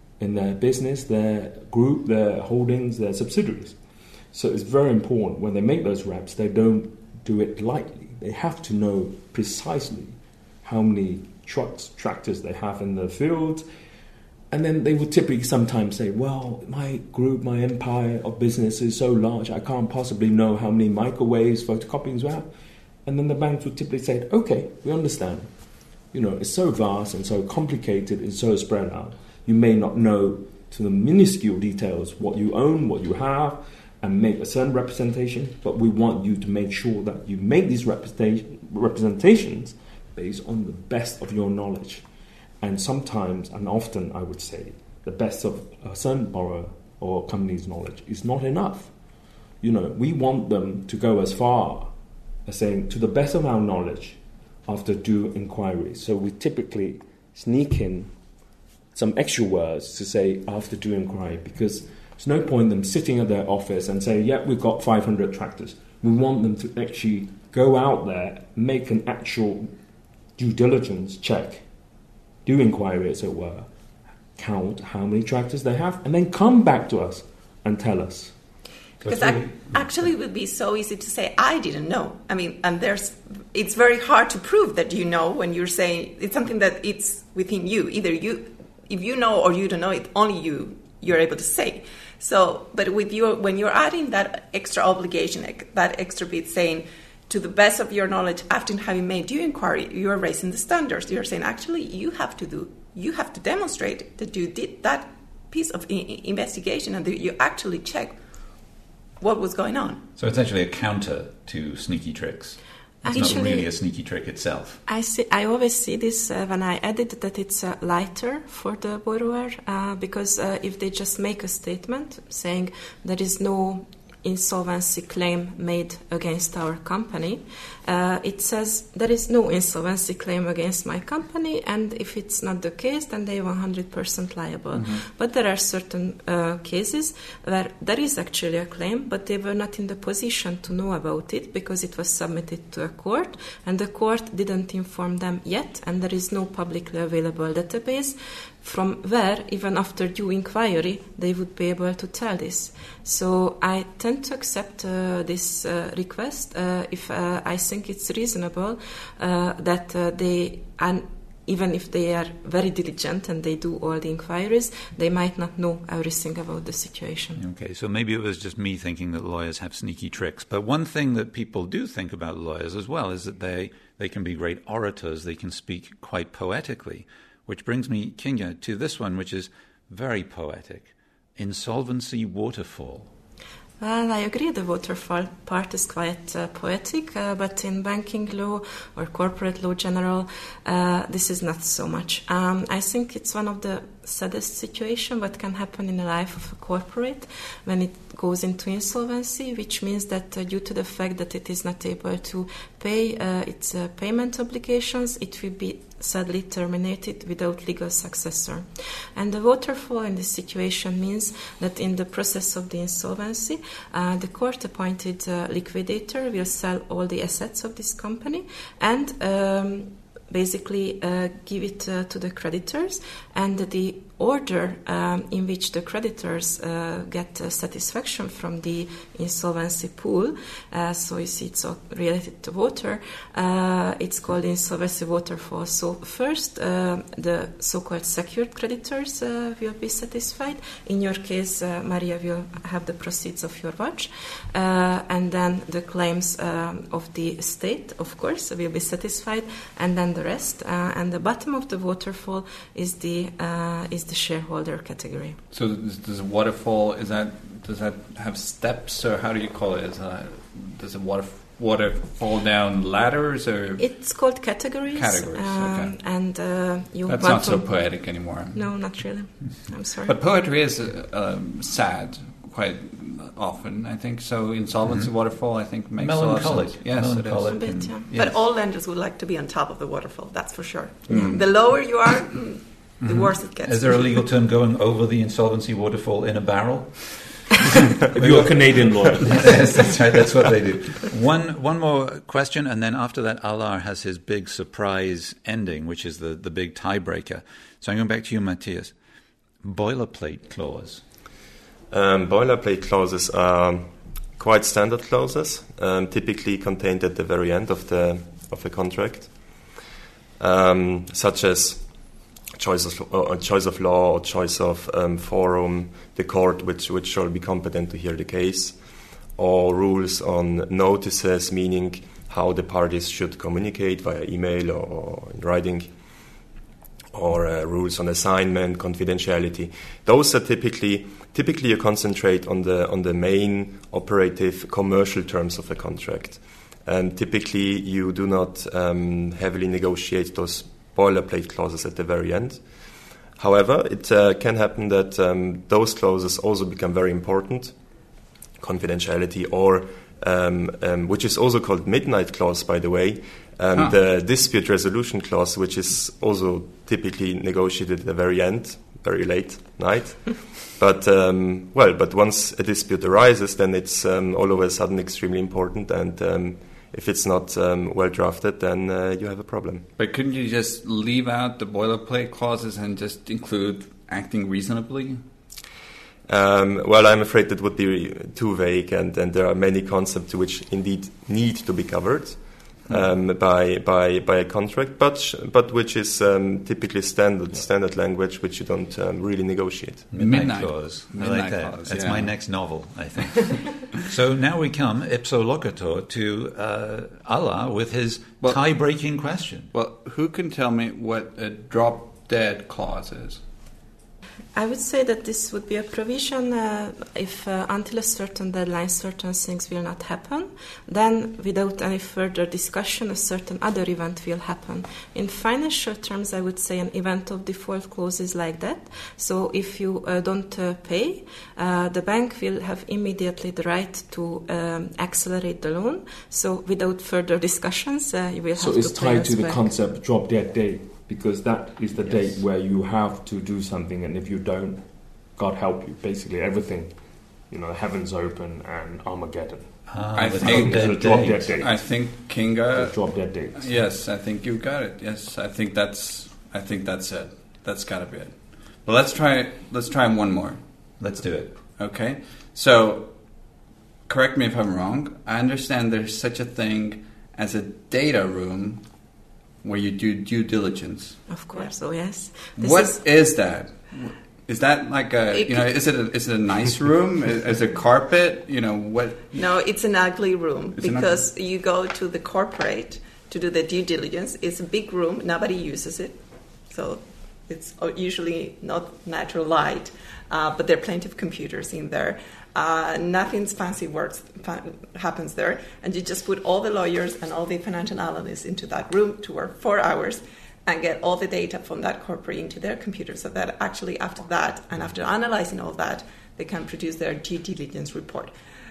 in their business, their group, their holdings, their subsidiaries. So it's very important when they make those reps, they don't do it lightly. They have to know precisely how many trucks, tractors they have in the field. And then they would typically sometimes say, Well, my group, my empire of business is so large, I can't possibly know how many microwaves, photocopyings we have. And then the banks would typically say, Okay, we understand. You know, it's so vast and so complicated and so spread out you may not know to the minuscule details what you own, what you have, and make a certain representation, but we want you to make sure that you make these representation, representations based on the best of your knowledge. and sometimes and often I would say the best of a certain borrower or company's knowledge is not enough. You know, we want them to go as far as saying, to the best of our knowledge, after due inquiry. So we typically sneak in some extra words to say after due inquiry because there's no point in them sitting at their office and say, yeah, we've got 500 tractors. We want them to actually go out there, make an actual due diligence check, do inquiry, as it were, count how many tractors they have, and then come back to us and tell us. Because ac- actually, it would be so easy to say, I didn't know. I mean, and there's, it's very hard to prove that you know when you're saying it's something that it's within you. Either you, if you know or you don't know, it only you you're able to say. So, but with your when you're adding that extra obligation, that extra bit saying, to the best of your knowledge, after having made due inquiry, you are raising the standards. You're saying actually you have to do, you have to demonstrate that you did that piece of investigation and that you actually checked what was going on. So it's actually a counter to sneaky tricks. It's Actually- not really a sneaky trick itself. I see. I always see this uh, when I edit that it's uh, lighter for the borrower uh, because uh, if they just make a statement saying there is no insolvency claim made against our company, uh, it says there is no insolvency claim against my company, and if it's not the case, then they are 100% liable. But there are certain uh, cases where there is actually a claim, but they were not in the position to know about it because it was submitted to a court, and the court didn't inform them yet, and there is no publicly available database from where, even after due inquiry, they would be able to tell this. So I tend to accept uh, this uh, request uh, if uh, I think it's reasonable uh, that uh, they, and even if they are very diligent and they do all the inquiries, they might not know everything about the situation. Okay, so maybe it was just me thinking that lawyers have sneaky tricks. But one thing that people do think about lawyers as well is that they, they can be great orators, they can speak quite poetically. Which brings me, Kinga, to this one, which is very poetic Insolvency Waterfall. Well, I agree the waterfall part is quite uh, poetic, uh, but in banking law or corporate law general, uh, this is not so much. Um, I think it's one of the saddest situation what can happen in the life of a corporate when it goes into insolvency, which means that uh, due to the fact that it is not able to pay uh, its uh, payment obligations, it will be sadly terminated without legal successor. And the waterfall in this situation means that in the process of the insolvency, uh, the court appointed uh, liquidator will sell all the assets of this company and um, basically uh, give it uh, to the creditors and the order um, in which the creditors uh, get uh, satisfaction from the insolvency pool. Uh, so you see it's all related to water. Uh, it's called insolvency waterfall so first uh, the so-called secured creditors uh, will be satisfied. In your case maria will have the proceeds of your watch. And then the claims um, of the state of course will be satisfied. And then the rest and the bottom of the waterfall is the is the shareholder category So does, does waterfall is that does that have steps or how do you call it? Is that, does a water water fall down ladders or it's called categories Categories, um, okay. and uh, you that's not so poetic anymore. no not really i'm sorry But poetry is uh, um, sad quite often. I think so. Insolvency waterfall, I think makes a lot of Melancholic. sense. Yes, Melancholic. A bit, yeah. yes. But all lenders would like to be on top of the waterfall, that's for sure. The lower you are, mm, the worse it gets. Is there a legal term going over the insolvency waterfall in a barrel? If you're a Canadian lawyer, yes, that's right. That's what they do. One one more question, and then after that, Allar has his big surprise ending, which is the, the big tiebreaker. So I'm going back to you, Matthias. Boilerplate clause. Um, boilerplate clauses are quite standard clauses, um, typically contained at the very end of the of the contract, um, such as choice of, uh, choice of law or choice of um, forum, the court which which shall be competent to hear the case, or rules on notices, meaning how the parties should communicate via email or, or in writing or uh, rules on assignment, confidentiality. Those are typically typically you concentrate on the on the main operative commercial terms of a contract, and typically you do not um, heavily negotiate those boilerplate clauses at the very end. However, it uh, can happen that um, those clauses also become very important, confidentiality, or um, um, which is also called midnight clause, by the way, um, Ah. the dispute resolution clause, which is also typically negotiated at the very end, very late night. but um, well, but once a dispute arises, then it's um, all of a sudden extremely important, and um, if it's not um, well drafted, then uh, you have a problem. But couldn't you just leave out the boilerplate clauses and just include acting reasonably? Um, well, I'm afraid that would be too vague, and, and there are many concepts which indeed need to be covered um, by, by by a contract, but but which is um, typically standard standard language which you don't um, really negotiate. Midnight, Midnight- clause. I Midnight like that. clause, That's yeah. my next novel, I think. so now we come ipso locator to uh, Allar with his Well- tie-breaking question. Well, who can tell me what a drop dead clause is? I would say that this would be a provision uh, if uh, until a certain deadline certain things will not happen, then without any further discussion a certain other event will happen. In financial terms, I would say an event of default clause is like that. So if you uh, don't uh, pay, uh, the bank will have immediately the right to um, accelerate the loan. So without further discussions, uh, you will So have it's to pay tied to the back. concept drop dead date because that is the Yes. date where you have to do something, and if you don't, God help you. Basically, everything, you know, heavens open and Armageddon. Ah, I think- drop-dead drop-dead date. date. I think So Kinga. drop dead dates. Yes, I think you got it. Yes, I think that's. I think that's it. That's got to be it. But let's try. Let's try one more. Let's do it. Okay. So, correct me if I'm wrong. I understand there's such a thing as a data room where you do due diligence. Of course, oh yes. This What is- is that? Is that like a you know? Is it a, is it a nice room? is, is it carpet? You know what? No, it's an ugly room It's because you go to the corporate to do the due diligence. It's a big room, nobody uses it, so it's uh, usually not natural light, uh, but there are plenty of computers in there. Uh, nothing's fancy works fa- happens there, and you just put all the lawyers and all the financial analysts into that room to work four hours and get all the data from that corporate into their computer so that actually after that and after analyzing all that they can produce their due diligence report